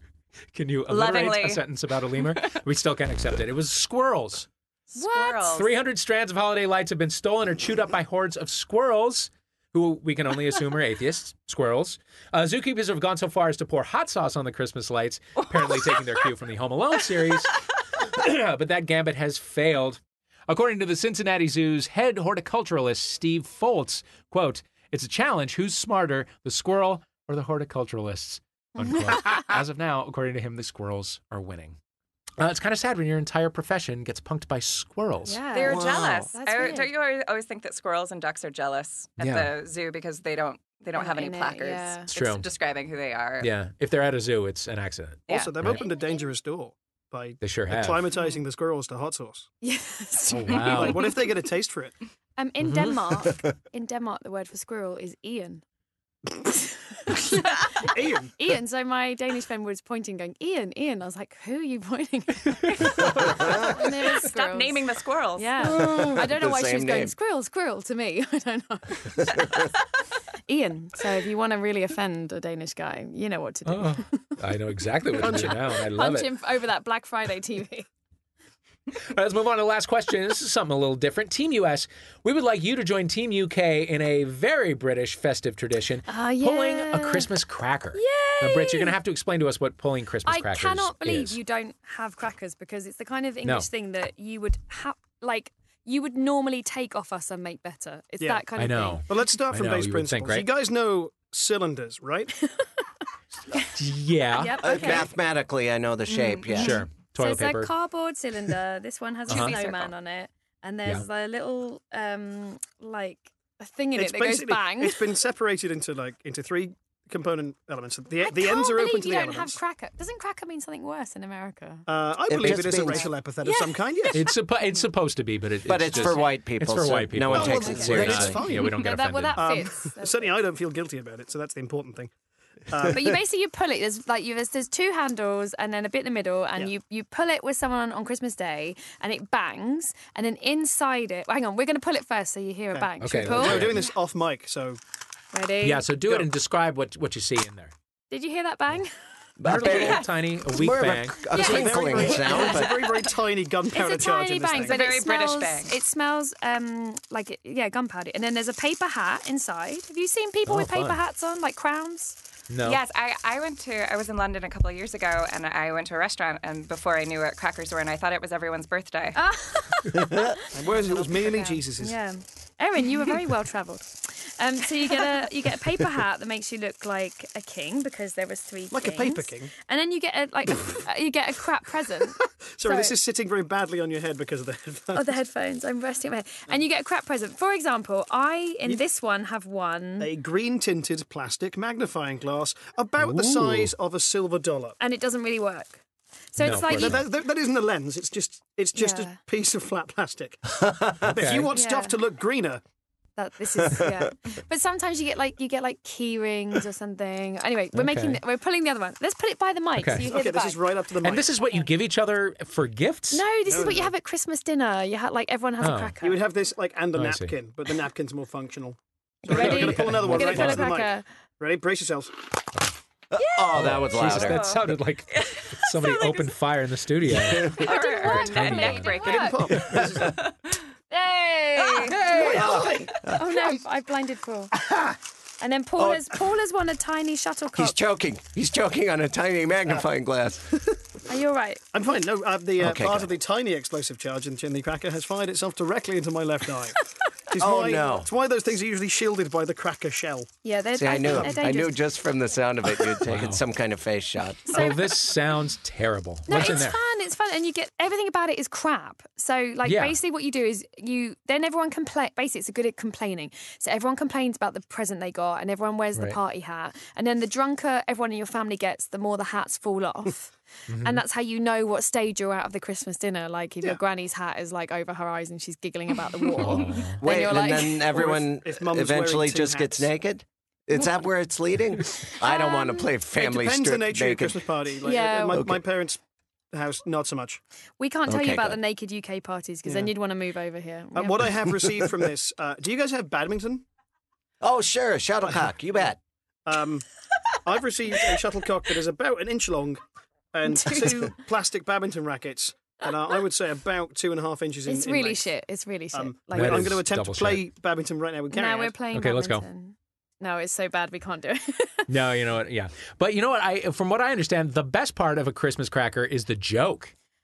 Can you alliterate a Lovingly. sentence about a lemur? We still can't accept it. It was squirrels. Squirrels. 300 strands of holiday lights have been stolen or chewed up by hordes of squirrels, who we can only assume are atheists, squirrels. Uh, zookeepers have gone so far as to pour hot sauce on the Christmas lights, apparently taking their cue from the Home Alone series. but that gambit has failed. According to the Cincinnati Zoo's head horticulturalist, Steve Foltz, quote, it's a challenge who's smarter, the squirrel or the horticulturalists, unquote. As of now, according to him, the squirrels are winning. Uh, it's kind of sad when your entire profession gets punked by squirrels. Yeah. They're Wow. jealous. That's I- weird. don't you always, always think that squirrels and ducks are jealous at Yeah. the zoo because they don't they don't They're have not any in it, placards yeah. It's true. describing who they Uh, are? Yeah, if they're at a zoo, it's an accident. Yeah. Also, they've Right. opened a dangerous door by They sure have. acclimatizing the squirrels to hot sauce. Yes. Oh, wow. Like, what if they get a taste for it? Um, in Denmark, in Denmark, the word for squirrel is Ian. Ian, Ian. So my Danish friend was pointing, going, "Ian, Ian." I was like, "Who are you pointing?" at?" And it was Stop squirrels. naming the squirrels. Oh. Yeah, I don't The know why she was same going name. squirrel, squirrel to me. I don't know. Ian. So if you want to really offend a Danish guy, you know what to do. Oh, I know exactly what you do now. and I love Punch it. him over that Black Friday TV. All right, let's move on to the last question. This is something a little different. Team US, we would like you to join Team UK in a very British festive tradition, Ah, pulling a yeah. Christmas cracker. Now, Britt, you're going to have to explain to us what pulling Christmas I crackers cannot believe is. you don't have crackers because it's the kind of English thing that you would have, like, you would normally take off us and make better. It's Yeah. that kind I of know. But let's start I from know, base you would think, principles. right? You guys know cylinders, right? Yeah, Ah. thing. Yep. Uh, Okay. Mathematically, I know the shape. Yeah. sure. so Toilet it's paper. a cardboard cylinder. This one has Uh-huh. a snowman on it, and there's a little um like a thing in it's it that goes basically bang. it's been separated into like into three component elements. The I the can't ends are believe open to you the don't elements. have cracker. Doesn't cracker mean something worse in America? uh, I It believe just it is a means- racial epithet of some kind. Yes. It's, suppo- it's supposed to be, but it, But it's, just- for white people. It's for so white people. No one Oh, takes well, it okay. seriously. That's fine. Yeah, we don't No, get that, well, offended. that Um, fits. That's- Certainly, I don't feel guilty about it, so that's the important thing. Um, but you basically you pull it. There's like you there's, there's two handles and then a bit in the middle, and Yeah. you you pull it with someone on Christmas Day, and it bangs, and then inside it. Hang on, we're gonna pull it first, so you hear a bang. Okay, let's Should we pull? do We're it. doing this off mic, so Ready? Yeah, so do Go. it and describe what, what you see in there. Did you hear that bang? I heard a little tiny, a weak More of a, bang. a Yeah. crinkling Very- sound, It's a but very, very tiny gunpowder it's a charge tiny in this bang, thing. but Very it British smells, bang. It smells um, like it, yeah, gunpowder. And then there's a paper hat inside. Have you seen people Oh, with paper fun. hats on, like crowns? No. Yes, I, I went to I was in London a couple of years ago and I went to a restaurant and before I knew what crackers were and I thought it was everyone's birthday. And whereas it was merely Jesus's. Yeah, Erin, you were very well travelled. Um, so you get a you get a paper hat that makes you look like a king because there was three Like a kings. paper king? and then you get a, like a, you get a crap present. Sorry, this So- is sitting very badly on your head because of the headphones. Oh, the headphones! I'm resting my head, and you get a crap present. For example, I in this one have one, A green tinted plastic magnifying glass about the size of a silver dollar. and it doesn't really work. So No, it's of like course No, you- not. that, that- that isn't a lens. It's just it's just Yeah. a piece of flat plastic. But if you want Yeah. stuff to look greener, that this is yeah. but sometimes you get like you get like key rings or something. Anyway, we're making Okay. we're pulling the other one. Let's put it by the mic so Okay. you hear okay, the this bang. is right up to the mic. And this is what you give each other for gifts? No, this is what you have at Christmas dinner. You had like everyone has Oh. a cracker. you would have this like and a Oh, I see. napkin, but the napkin's more functional. You Sorry, I'm ready? going to pull another one We're right gonna next to pull the a mic. cracker. Ready? Brace yourselves. oh, that was Jesus, louder. that sounded like somebody opened fire in the studio. It didn't Or work. neck Emily, it breaking. didn't work. Pop. This is- Hey! Oh, Oh no, I blinded Paul. And then Oh. Paul has Paul has won a tiny He's shuttlecock. choking. He's choking on a tiny magnifying glass. Are you all right? I'm fine. No, uh, the uh, Okay, part good. of the tiny explosive charge in Chimney Cracker has fired itself directly into my left eye. Which is Oh, why, no. It's why those things are usually shielded by the cracker shell. Yeah, they're, See, I knew. think they're I knew dangerous. just from the sound of it you'd taken some kind of face shot. Well, Oh, this sounds terrible. No, What's in it's there? fun. It's fun, and you get everything about it is crap. So, like, Yeah. basically, what you do is you then everyone complain. Basically, it's good at complaining. So everyone complains about the present they got, and everyone wears Right. the party hat. And then the drunker everyone in your family gets, the more the hats fall off. Mm-hmm. And that's how you know what stage you're at of the Christmas dinner. Like, if your granny's hat is like over her eyes and she's giggling about the war, then Wait, you're and like, then everyone if mum's eventually wearing two just gets hats. naked. Is that where it's leading? I don't want to play family it depends strip the nature naked. of your Christmas party. Like, Yeah. uh, my, Okay. my parents' house, not so much. we can't tell Okay, you about good. the naked UK parties because then Yeah. you'd want to move over here. We Uh, haven't- what I have received from this, uh, do you guys have badminton? Oh sure, shuttlecock. You bet. Um, I've received a shuttlecock that is about an inch long and two plastic badminton rackets that are, I would say, about two and a half inches in it's in really length. shit. It's really shit. Um, like, That I'm is going to attempt to double play badminton right now with Gary. now we're playing. Okay, let's go. badminton. No, it's so bad we can't do it. No, you know what? Yeah, but you know what? I from what I understand, the best part of a Christmas cracker is the joke.